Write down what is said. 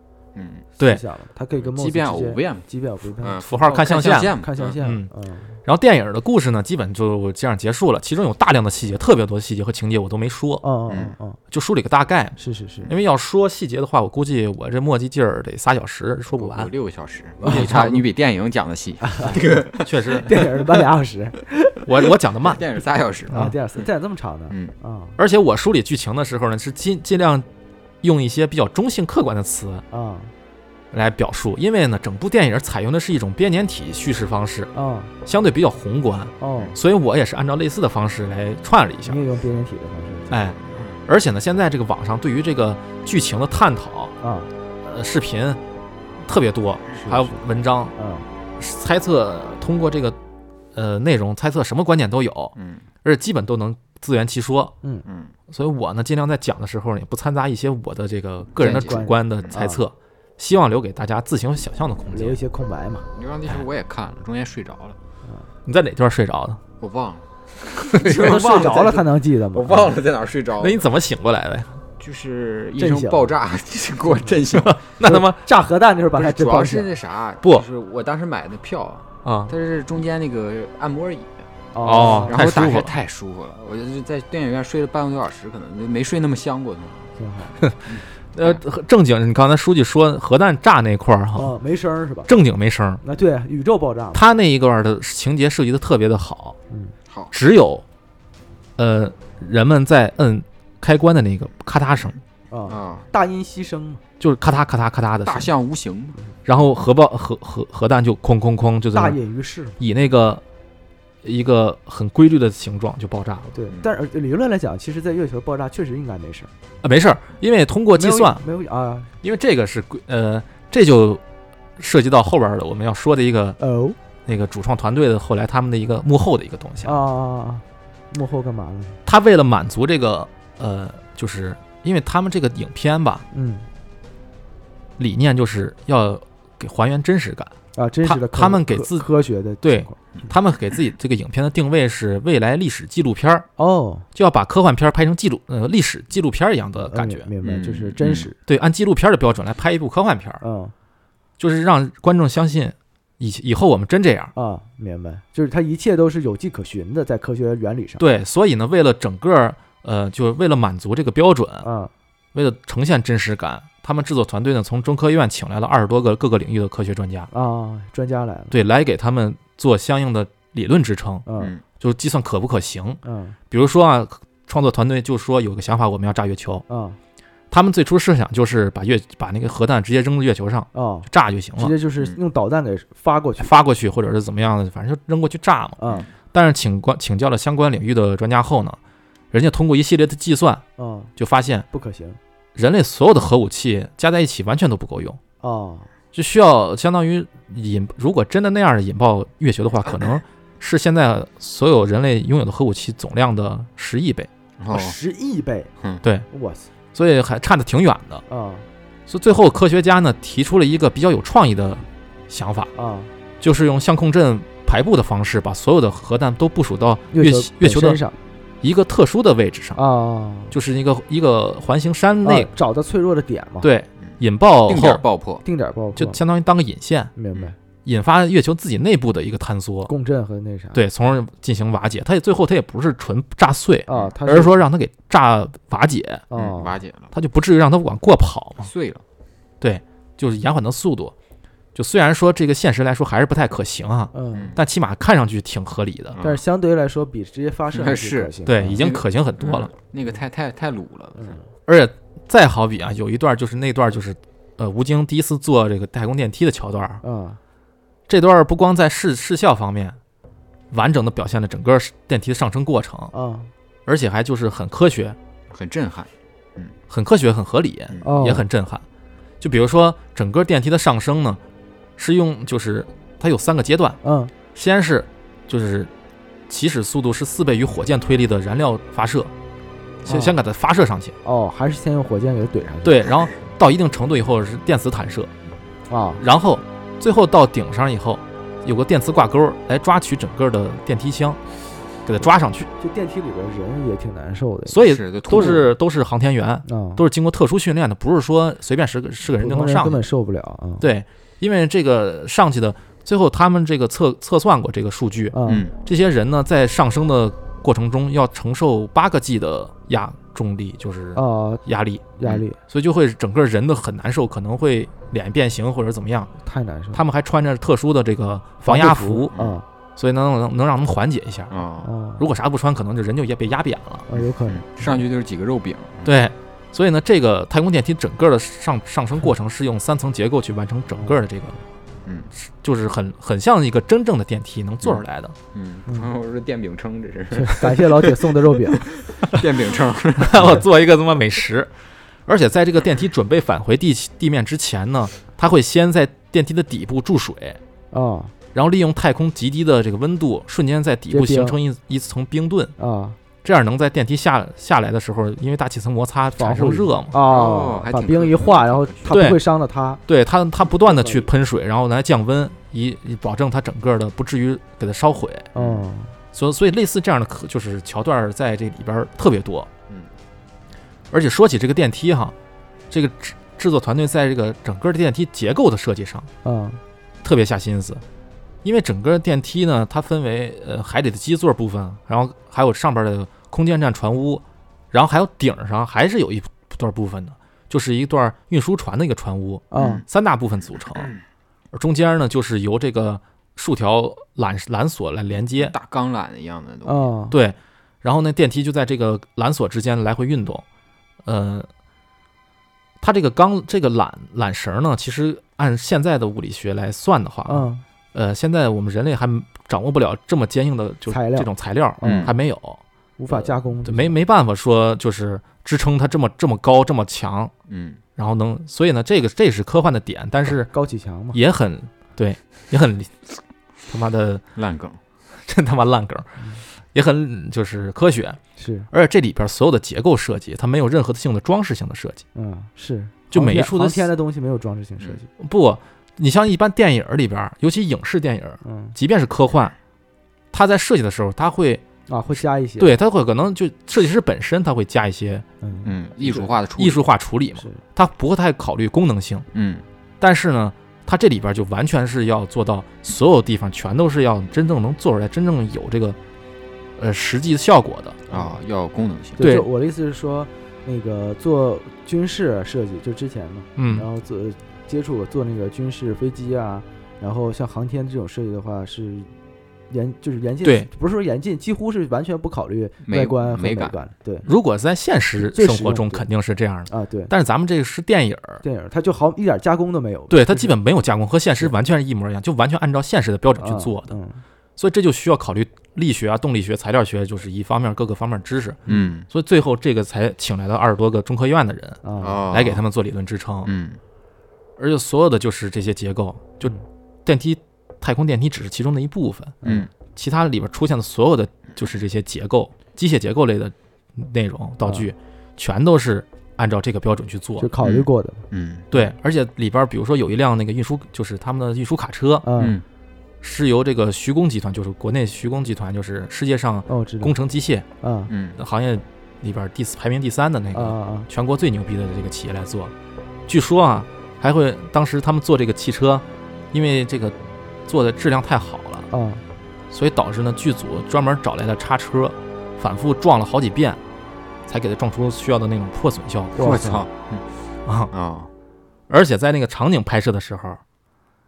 嗯对思想了，他可以跟 Moss 畸变之偶间变嘛，畸变偶不变，嗯，符号看象象限嘛看象嗯限了，然后电影的故事呢，基本就这样结束了。其中有大量的细节，特别多的细节和情节我都没说，嗯嗯嗯嗯，就梳理个大概。是是是，因为要说细节的话，我估计我这墨迹劲儿得仨小时说不有完。六个小时，嗯你差你比电影讲的细，确实，电影儿半俩小 时我我讲的慢，电影仨 小时啊，电影儿电影儿这么长呢，嗯啊而且我梳理剧情的时候呢，是尽尽量用一些比较中性客观的词啊来表述，因为呢，整部电影采用的是一种编年体叙事方式，啊相对比较宏观，哦，所以我也是按照类似的方式来串了一下你。也用编年体的方式，哎，而且呢，现在这个网上对于这个剧情的探讨，啊，呃，视频特别多，是还有是文章啊猜测，通过这个呃内容猜测什么观点都有，嗯而且基本都能自圆其说。嗯所以我呢，尽量在讲的时候呢，也不掺杂一些我的这个个人的见主解观的猜测，希望留给大家自行想象的空留一间。些空白嘛，嗯，流浪地球我也看了，中间睡着了，你在哪地方睡着的？我忘了， 睡着了在还能记得啊吗？我忘了在哪儿睡着那，你怎么醒过来的呀？就是一震声醒爆炸 给我震醒，那他妈炸核弹那时候把不他是真主爆要是醒那啥，不就是我当时买的票啊，啊它是中间那个按摩椅，哦然后太我舒打服开了太舒服了，我就是在电影院睡了半个多小时，可能没睡那么香过。挺好，呃，正经，你刚才书记说核弹炸那块儿哈，哦，没声儿是吧？正经没声儿。那对，啊宇宙爆炸嘛，他那一段的情节设计的特别的好，嗯，好，只有，呃，人们在摁开关的那个咔嗒声，啊，啊，大音希声嘛，就是咔嗒咔嗒咔嗒的大声，象无形，然后核爆核核核弹就空空空，就在大那隐于市嘛，以那个一个很规律的形状就爆炸了对嗯。但是理论来讲，其实在月球爆炸确实应该没事儿，啊，没事儿，因为通过计算，没有没有啊，因为这个是规呃，这就涉及到后边儿的我们要说的一个哦那个主创团队的后来他们的一个幕后的一个东西啊，啊，啊幕后干嘛呢？他为了满足这个呃，就是因为他们这个影片吧，嗯理念就是要给还原真实感。啊，真实他的科他们给科自科学的对情况他们给自己这个影片的定位是未来历史纪录片儿，哦就要把科幻片儿拍成纪录呃历史纪录片儿一样的呃感觉嗯。明白，嗯就是嗯真实，对，按纪录片儿的标准来拍一部科幻片儿，嗯就是让观众相信以以后我们真这样。啊，明白，就是它一切都是有迹可循的，在科学原理上，对，所以呢，为了整个呃，就是为了满足这个标准，啊为了呈现真实感，他们制作团队呢从中科院请来了二十多个各个领域的科学专家，啊，专家来了，对，来给他们做相应的理论支撑，嗯嗯就是计算可不可行。嗯比如说啊，创作团队就说有个想法，我们要炸月球。啊他们最初设想就是把月把那个核弹直接扔到月球上就，啊炸就行直了，接就是嗯用导弹给发过去，发过去或者是怎么样的，反正就扔过去炸嘛。啊但是请关请教了相关领域的专家后呢，人家通过一系列的计算，啊，就发现不可行人类所有的核武器加在一起完全都不够用，啊，就需要相当于引，如果真的那样的引爆月球的话，可能是现在所有人类拥有的核武器总量的十亿倍，哦，十亿倍，嗯对，我操所以还差得挺远的。啊所以最后科学家呢提出了一个比较有创意的想法，啊，就是用相控阵排布的方式，把所有的核弹都部署到月球月球本的身上一个特殊的位置上，啊，就是一个一个环形山内啊，找到脆弱的点嘛，，对哎嗯引爆定后点爆嗯破，定点爆破，就相嗯当于当个引线，明白，引发月球自己内部的一个坍缩，共振和那啥，对，从而进行瓦解。它也最后它也不是纯炸碎，啊，它嗯而是说让它给炸瓦解，啊嗯，瓦解了，它就不至于让它往过跑嘛，碎了，就是延缓它速度。就虽然说这个现实来说还是不太可行啊，嗯，但起码看上去挺合理的，嗯但是相对来说比直接发射还是可行的，嗯对，已经可行很多了。嗯那个太太太鲁了，嗯而且再好比啊，有一段就是那段就是，呃，吴京第一次坐这个太空电梯的桥段儿，啊这段儿不光在视视效方面完整的表现了整个电梯的上升过程，啊而且还就是很科学、很震撼。很科学、很合理，哦，也很震撼。就比如说整个电梯的上升呢，是用就是它有三个阶段，嗯先是就是起始速度是四倍于火箭推力的燃料发射，先哦先给它发射上去，哦，还是先用火箭给它怼上去。对，然后到一定程度以后是电磁弹射，啊然后最后到顶上以后有个电磁挂钩来抓取整个的电梯箱，给它抓上去。就电梯里边人也挺难受的。所以是就突都兀是都是航天员，啊，都是经过特殊训练的，不是说随便是个是个人普就通能人上根去本。受不了啊。对，因为这个上去的，最后他们这个测测算过这个数据，嗯，嗯，这些人呢在上升的过程中要承受八个 G 的压重力，就是啊，压力，压力所以就会整个人的很难受，可能会脸变形或者怎么样。太难受。他们还穿着特殊的这个防嗯防压护服，啊所以能能能让他们缓解一下。哦，啊，如果啥都不穿，可能就人就也被压扁了。啊有可能嗯上去就是几个肉饼。对，所以呢，这个太空电梯整个的上上升过程是用三层结构去完成整个的这个，嗯，就是很很像一个真正的电梯能做出来的。嗯，嗯我说电饼铛，这是 嗯确实 感谢老铁送的肉饼。电饼铛。 我做一个他妈美食，而且在这个电梯准备返回地地面之前呢，它会先在电梯的底部注水，啊然后利用太空极低的这个温度，瞬间在底结部冰形成一一层冰盾，啊，这样能在电梯下下来的时候，因为大气层摩擦防产生护热嘛，哦哦，还把挺冰一科学化，然后它不对会伤到它。对它它不断的去喷水，然后来降温，以以保证它整个的不至于给它烧毁。嗯所以所以类似这样的可就是桥段儿在这里边儿特别多。嗯，而且说起这个电梯哈，这个制制作团队在这个整个的电梯结构的设计上嗯特别下心思，因为整个电梯呢，它分为呃海底的基座部分，然后还有上边的空间站船坞，然后还有顶上还是有一段部分的，就是一段运输船的一个船坞，啊三大部分组成，而中间呢就是由这个数条缆缆索来连接，大钢缆一样的东西。啊，对，然后呢，电梯就在这个缆索之间来回运动。呃，它这个钢这个缆缆绳呢，其实按现在的物理学来算的话，嗯呃，现在我们人类还掌握不了这么坚硬的就材料这种材料，嗯还没有，无法加工就，没没办法说就是支撑它这么这么高这么强，嗯，然后能，所以呢，这个这是科幻的点，但是高启强嘛。也很对，也很 他妈的烂梗。真他妈烂梗儿，也很就是科学。是，而且这里边所有的结构设计，它没有任何的性的装饰性的设计。嗯是，就航每一天处的航天的东西没有装饰性设计。不，你像一般电影里边，尤其影视电影，嗯即便是科幻，它在设计的时候，它会啊，会加一些。，对它会可能就设计师本身他会加一些嗯嗯，艺术化的处理艺术化处理嘛，是他不会太考虑功能性。嗯但是呢，它这里边就完全是要做到所有地方全都是要真正能做出来，真正有这个呃实际效果的。啊，要有功能性。就对就我的意思是说，那个做军事设计，就之前嘛，然嗯，后做接触做那个军事飞机啊，然后像航天这种设计的话是。严就是严禁，对，不是说严禁，几乎是完全不考虑美外观和美感感的。对如果在现实最生实活用中对肯定是这样的，啊，对，但嗯是咱们这个是电影儿。电影它就毫一点加工都没有，对，就它是基本没有加工，和现实对完全是一模一样，就完全按照现实的标准去啊做的，嗯所以这就需要考虑力学啊、动力学、材料学，就是一方面各个方面知识。嗯所以最后这个才请来了二十多个中科院的人啊，哦，来给他们做理论支撑，嗯而且所有的就是这些结构，就嗯电梯、太空电梯只是其中的一部分，嗯其他里边出现的所有的就是这些结构、机械结构类的内容道啊具，全都是按照这个标准去做就。考虑过的，嗯对，而且里边比如说有一辆那个运输，就是他们的运输卡车，嗯，嗯是由这个徐工集团，就是国内徐工集团，就是世界上哦，我知道工，程机械啊嗯行业里边第四排名第三的那啊啊个，啊，全国最牛逼的这个企业来做。据说啊，还会当时他们做这个汽车，因为这个做的质量太好了，啊，所以导致呢剧组专门找来了叉车，反复撞了好几遍，才给它撞出需要的那种破损效果我我操 操！啊。啊，而且在那个场景拍摄的时候，